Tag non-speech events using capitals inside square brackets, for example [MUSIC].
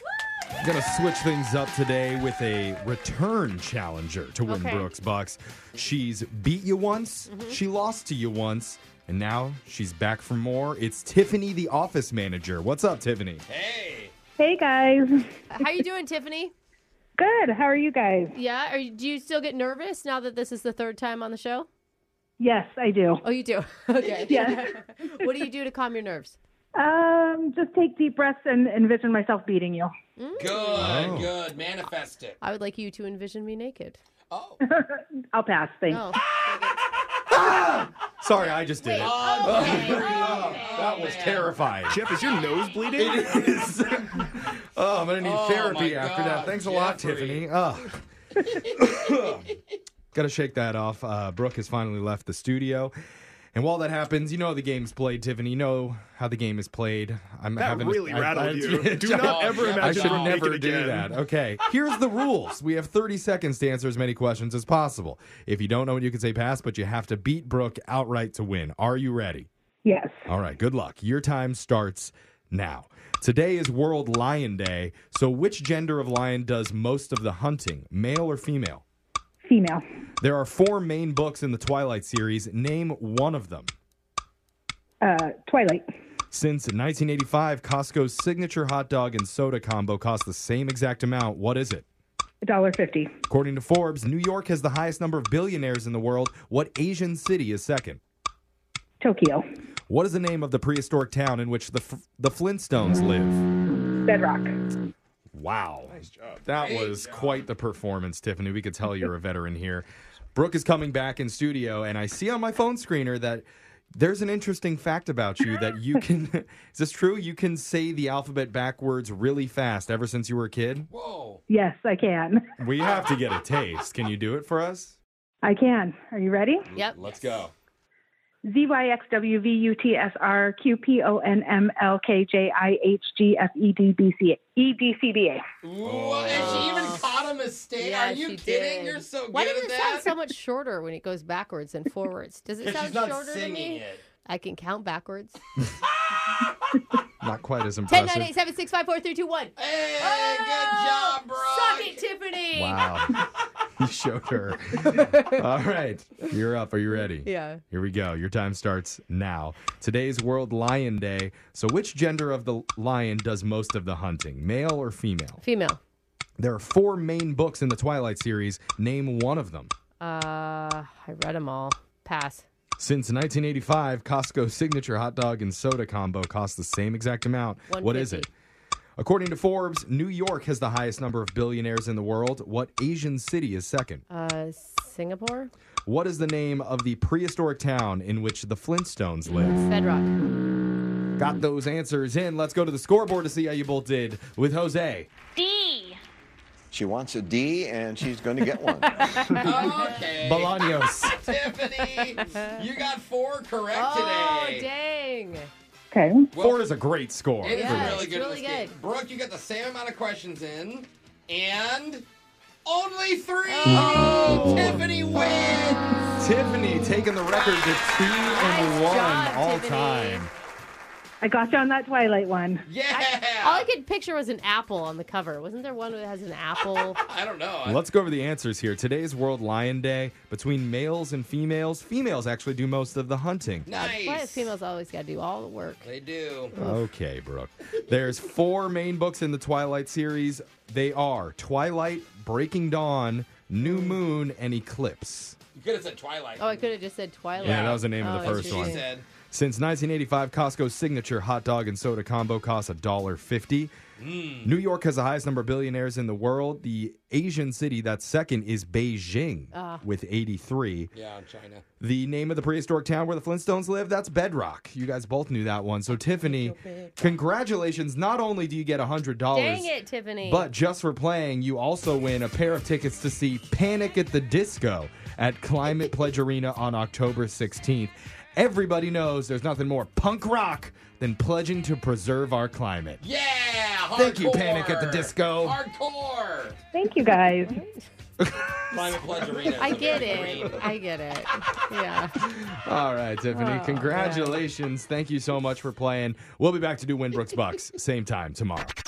Gonna switch things up today with a return challenger to win Okay. Brooks Bucks. She's beat you once, she lost to you once, and now she's back for more. It's Tiffany, the office manager. What's up, Tiffany? Hey guys. [LAUGHS] How you doing, Tiffany? Good. How are you guys? Yeah. Are you, do you still get nervous now that this is the third time on the show? Yes, I do. Oh, you do. [LAUGHS] [LAUGHS] okay. Yeah. what do you do to calm your nerves? [LAUGHS] Um, just take deep breaths and envision myself beating you. Good, Oh. good. Manifest it. I would like you to envision me naked. Oh. I'll pass. Thanks. Oh. Ah! Sorry, I just did it. [LAUGHS] that was terrifying. Jeff, is your nose bleeding? It is. [LAUGHS] oh, I'm gonna need Oh, therapy my after that. God, Thanks a lot, Jeffrey. Tiffany. Ugh. Gotta shake that off. Uh, Brooke has finally left the studio. And while that happens, you know how the game's played, Tiffany. You know how the game is played. I'm That having a- really I- rattled I- [LAUGHS] you. Do not Oh, ever yeah, I imagine should Brooke never naked do again. that. Okay. Here's the rules. We have 30 seconds to answer as many questions as possible. If you don't know it, you can say pass, but you have to beat Brooke outright to win. Are you ready? Yes. All right, good luck. Your time starts now. Today is World Lion Day. So, which gender of lion does most of the hunting, male or female? Female. There are four main books in the Twilight series. Name one of them. Uh, Twilight. Since 1985, Costco's signature hot dog and soda combo costs the same exact amount. What is it? $1.50. According to Forbes, New York has the highest number of billionaires in the world. What Asian city is second? Tokyo. What is the name of the prehistoric town in which the, F- the Flintstones live? Bedrock. Wow. Nice job. That was quite the performance, Tiffany. We could tell you're a veteran here. Brooke is coming back in studio, and I see on my phone screener that there's an interesting fact about you that you can. [LAUGHS] is this true? You can say the alphabet backwards really fast ever since you were a kid? Whoa. Yes, I can. We have to get a taste. Can you do it for us? I can. Are you ready? Yep. Let's go. Z Y X W V U T S R Q P O N M L K J I H G F E D B C E D C B A. What? And she even caught a mistake. Oh. Yeah, Are you she kidding? did. You're so Why good does at it that. sound so much shorter when it goes backwards and forwards? Does it 'Cause sound she's not shorter to singing me? it. I can count backwards. Not quite as Ten, impressive. nine, eight, seven, six, five, four, three, two, one. Hey, Oh, good job, bro. Suck it, Tiffany. Wow. [LAUGHS] you showed her. All right. You're up. Are you ready? Yeah. Here we go. Your time starts now. Today's World Lion Day. So, which gender of the lion does most of the hunting, male or female? Female. There are four main books in the Twilight series. Name one of them. Uh, I read them all. Pass. Since 1985, Costco's signature hot dog and soda combo costs the same exact amount. What is it? 150. According to Forbes, New York has the highest number of billionaires in the world. What Asian city is second? Uh, Singapore. What is the name of the prehistoric town in which the Flintstones live? Bedrock. Hmm. Got those answers in. Let's go to the scoreboard to see how you both did with Jose. D. She wants a D, and she's going to get one. Okay. [LAUGHS] Bolaños. Tiffany, [LAUGHS] you got four correct Oh, today. dang. Okay. Four is a great score. It is Yeah, a really it's good really mistake. good. Brooke, you got the same amount of questions in, and only three. Oh. Tiffany wins. Tiffany taking the record to two and Nice one job, all Tiffany. time. I got you on that Twilight one. Yeah. All I could picture was an apple on the cover. Wasn't there one that has an apple? I don't know. I- Let's go over the answers here. Today's World Lion Day. Between males and females, females actually do most of the hunting. nice. Why do females always got to do all the work? They do. Okay, Brooke. There's four main books in the Twilight series. They are Twilight, Breaking Dawn, New Hmm. Moon, and Eclipse. You could have said Twilight. Oh, I could have just said Twilight. Yeah, that was the name of the Oh, first She one. said. Since 1985, Costco's signature hot dog and soda combo costs $1.50. New York has the highest number of billionaires in the world. The Asian city that's second is Beijing Ah. with 83. Yeah, China. The name of the prehistoric town where the Flintstones live, that's Bedrock. You guys both knew that one. So, Tiffany, congratulations. Not only do you get $100, Dang it, Tiffany. But just for playing, you also win a pair of tickets to see Panic at the Disco at Climate Pledge Arena on October 16th. Everybody knows there's nothing more punk rock than pledging to preserve our climate. Yeah. Thank you, hardcore. Panic at the Disco. Hardcore. Thank you guys. Climate Pledge Arena. I get it. I get [LAUGHS] it. Yeah. All right, Tiffany, Oh, congratulations. Thank you so much for playing. We'll be back to do Winbrook's Bucks same time tomorrow.